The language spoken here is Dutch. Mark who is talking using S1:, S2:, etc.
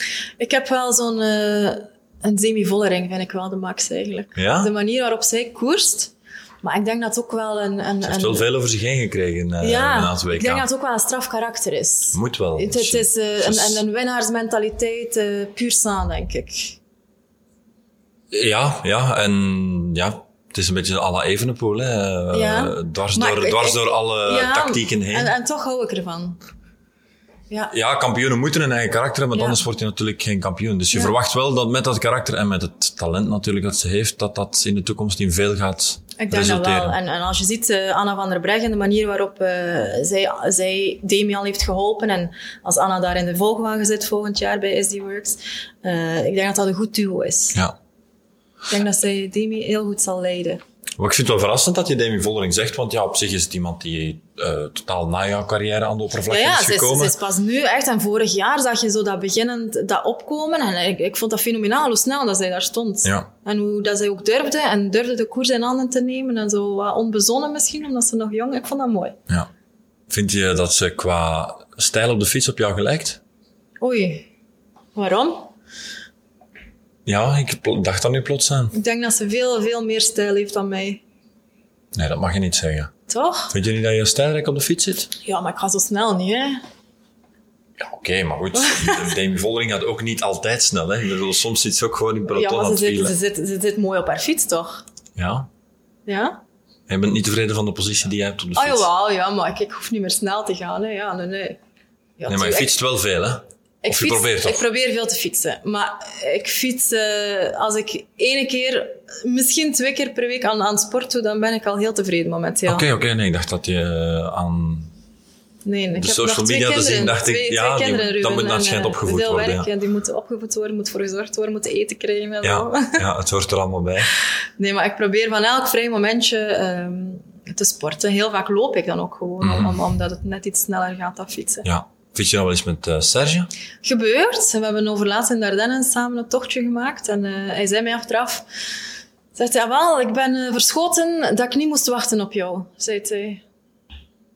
S1: Ik heb wel zo'n eh, een semi-volle ring, vind ik wel de max eigenlijk.
S2: Ja?
S1: De manier waarop zij koerst. Maar ik denk dat het ook wel een... een,
S2: Ze heeft
S1: een-
S2: wel veel over zich heen gekregen eh na
S1: ja,
S2: het WK.
S1: ik denk dat het ook wel een straf karakter is.
S2: Moet wel.
S1: Het, het is eh, een, een, een winnaarsmentaliteit, eh, puur staan, denk ik.
S2: Ja, ja, en ja, het is een beetje à la Evenepoel, hè. Eh,
S1: Ja.
S2: Dwars,
S1: Maar
S2: door,
S1: ik-
S2: dwars
S1: ik-
S2: door alle Eh, tactieken heen.
S1: En, en toch hou ik ervan. Ja,
S2: ja, kampioenen moeten een eigen karakter hebben, want
S1: Ja.
S2: anders word je natuurlijk geen kampioen. Dus je
S1: Ja.
S2: verwacht wel dat met dat karakter en met het talent natuurlijk dat ze heeft, dat dat in de toekomst in veel gaat
S1: ik denk dat
S2: resulteren.
S1: wel. En, en als je ziet, eh, Anna van der Breggen, de manier waarop eh, zij, zij Damian heeft geholpen. En als Anna daar in de volgwagen zit volgend jaar bij SD Works. eh, ik denk dat dat een goed duo is.
S2: Ja.
S1: Ik denk dat zij Demi heel goed zal leiden.
S2: Maar ik vind het wel verrassend dat je Demi Vollering zegt, want ja, op zich is het iemand die eh, totaal na jouw carrière aan de oppervlakte
S1: ja,
S2: is
S1: ze is,
S2: gekomen.
S1: ze is pas nu echt. En vorig jaar zag je zo dat beginnend, dat opkomen. En ik, ik vond dat fenomenaal hoe snel dat zij daar stond.
S2: Ja.
S1: En hoe dat zij ook durfde. En durfde de koers in handen te nemen. En zo wat onbezonnen misschien, omdat ze nog jong Ik vond dat mooi.
S2: ja. Vind je dat ze qua stijl op de fiets op jou gelijkt?
S1: Oei. Waarom?
S2: Ja, ik pl- dacht dat nu plots aan.
S1: Ik denk dat ze veel, veel meer stijl heeft dan mij.
S2: Nee, dat mag je niet zeggen.
S1: Toch?
S2: Vind je niet dat je stijlrijk op de fiets zit?
S1: Ja, maar ik ga zo snel niet, hè.
S2: Ja, oké, maar goed. Demi Vollering gaat ook niet altijd snel. Hè. Ik bedoel, soms zit ze ook gewoon in
S1: Ja,
S2: peloton aan
S1: maar ze
S2: het
S1: zit,
S2: wielen.
S1: ze, zit, ze zit mooi op haar fiets, toch?
S2: Ja?
S1: Ja?
S2: Je bent niet tevreden van de positie die je hebt op de
S1: Oh,
S2: fiets?
S1: jawel, ja, maar ik, ik hoef niet meer snel te gaan, hè. Ja, nee, nee. Ja,
S2: Nee, maar je
S1: tuurlijk.
S2: fietst wel veel, hè?
S1: Ik,
S2: of je
S1: fiets-
S2: probeert
S1: ik
S2: toch?
S1: probeer veel te fietsen. Maar ik fiets, eh, als ik ene keer, misschien twee keer per week aan, aan sport doe, dan ben ik al heel tevreden momenteel.
S2: Oké, oké. nee, ik dacht dat je eh, aan
S1: Nee, ik
S2: de
S1: heb
S2: social
S1: nog twee
S2: media te
S1: kinderen,
S2: zien, dacht ik,
S1: twee,
S2: ja,
S1: twee
S2: die- dat
S1: kinderen,
S2: moet-
S1: Ruben,
S2: dat
S1: en,
S2: schijnt
S1: eh,
S2: opgevoed
S1: veel
S2: worden,
S1: Werk,
S2: ja.
S1: ja. Die moeten opgevoed worden, moeten voor gezorgd worden, moeten eten krijgen en zo.
S2: Ja, ja, het hoort er allemaal bij.
S1: Nee, maar ik probeer van elk vrij momentje ehm, te sporten. Heel vaak loop ik dan ook gewoon,
S2: Mhm.
S1: om- omdat het net iets sneller gaat dan fietsen.
S2: Ja. Fiets je nou wel eens met eh, Serge?
S1: Gebeurt. We hebben over laatst in Ardennen samen een tochtje gemaakt. En eh, hij zei mij achteraf... Zegt hij, wel, ik ben eh, verschoten dat ik niet moest wachten op jou, zei hij.